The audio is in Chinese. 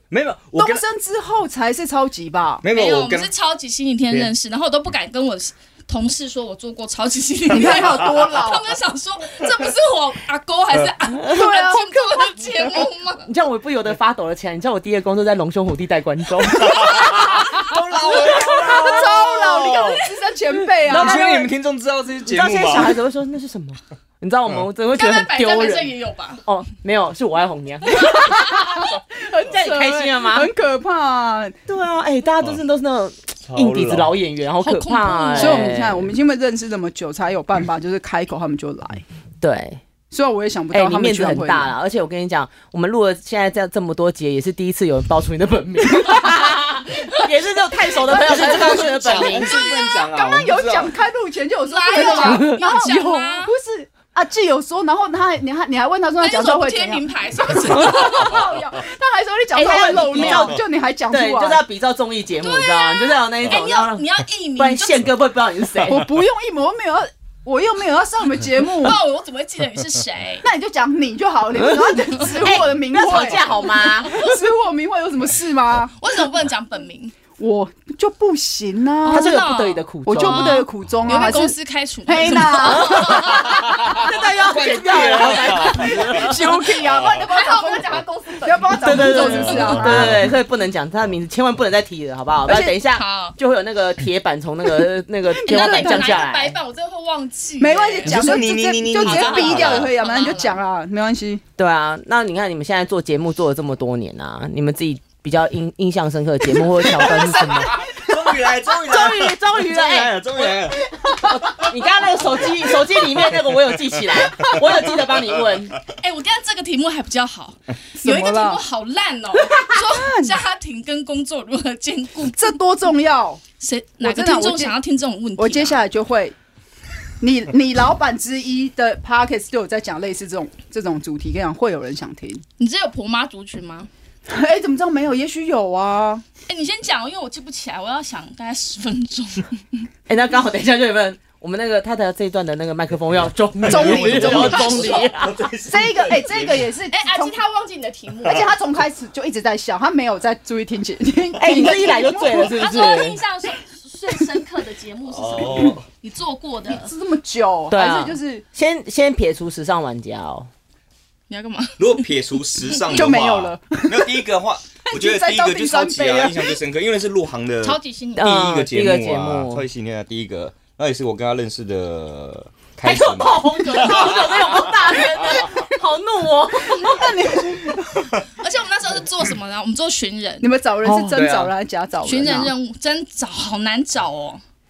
没有，我东跟升之后才是超级 吧？没没有有，我我们跟是超级星期天认识，然后我都不敢跟我同事说我做过超级星期天，你看他有多 他老？们想说这不是我阿公还是阿对啊阿，金做的节目吗？你知道我不由得发抖了起来。你知道我第一个工作在龙兄虎弟带观 众，都老 了，超老，你看我们资深前辈然啊后你 他！确定你们听众知道这些你节知道目现在小孩吗？子会说那是什么？你知道我嗯们真的会觉刚得才很百丢战百胜人也有吧？哦，没有，是我爱红娘。 很欸这样你开心了吗很可怕啊。对啊，哎、大家都是都是那种硬底子 老演员，好好可怕、恐怖哦哎所以我们看，我们因为认识这么久，才有办法就是开口他们就来。对。虽然我也想不哎、到他你们面居子然很会大来。啦，而且我跟你讲，我们录了现在这样这么多节，也是第一次有人报出你的本名，也是只有太熟的朋友才知道 出你的讲本我名 们。是不能讲啊，刚刚有我们不知道讲开录前就有说哪不能有讲，有然后啊讲吗不是啊，既有说，然后他还你还你还问他说他哎那讲出就来说会贴怎样名？牌 是不是？靠腰他还说你讲出来会漏哎他尿，要就你还讲出对，来，就是要比照综艺节目，你知道吗？你就是要有那一哎，种，你然后要让你要艺名，不然你就宪哥不会不知道你是谁。我不用一模，我没有要，我又没有要上你们节目不，然哦我怎么会记得你 ？是谁那你就讲你就好了，你不要指哎我的名不要吵讳，架好吗？指我名讳有什么事吗？为什么不能讲本名？我就不行他啊，就有不得已的苦衷，我就不得有苦衷有啊，被还公是司开除吗？黑娜、这段要剪掉 了。修 K 啊，不然你就帮我找工作，公司不要帮我找对工对对作对是不是对啊？对对，所以不能讲他的名字，千万不能再提了，好不好？不而且然等一下好。就会有那个铁板从那 个那个天花板降下白来。板我真的会忘记。欸没关系，你讲就就说直你接你你就你直接你这样逼好掉了也可以啊，反正就好了讲啊，没关系。对啊，那你看你们现在做节目做了这么多年啊，你们自己比较印印象深刻的节目或者桥段是什么？终于来，终于 来，终于终 于了， 终于哎来了，终于来了，你刚刚那个手机 手机里面那个我有记起来，我有记得帮你问。哎、我刚刚这个题目还比较好，哎么有一个题了啊目好 烂哦，说家庭跟工作如何兼顾？这多重要！谁哪个真的听我众接想要听这种问题、啊？我接下来就会，你你老板之一的 p o c k e t 就有在讲类似这种这种主题，跟你讲会有人想听。你这有婆妈族群吗？哎、怎么知道没有？也许有啊。哎、你先讲，因为我记不起来，我要想大概十分 钟。哎、那刚好等一下就有问我们那个他的这一段的那个麦克风要中离中离要中离中离这一个哎、这个也是哎、阿从基他忘记你的题目，而且他从开始就一直在笑，他没有在注意听节听。 哎、你这一来就醉了是不他是说印？象最最深刻的节目是什么？ 哦，你做过的？是这么久，对啊还是就是 先先撇除时尚玩家哦，你要干嘛？如果撇除时尚的话就没有了。没有第一个话，我觉得第一个就超级已经在倒第三杯啊，了印象最深刻，因为是陆航的超级心理嗯第一个节第一个目节啊，目超级系列的第一个，那也是我跟他认识的还开始给我嘛。爆红酒，我怎么有够大声的？好怒哦！而且我们那时候是做什么呢？我们做寻人你，们找人是哦真对啊找人还是假找人、啊？寻人任务真找好难找哦。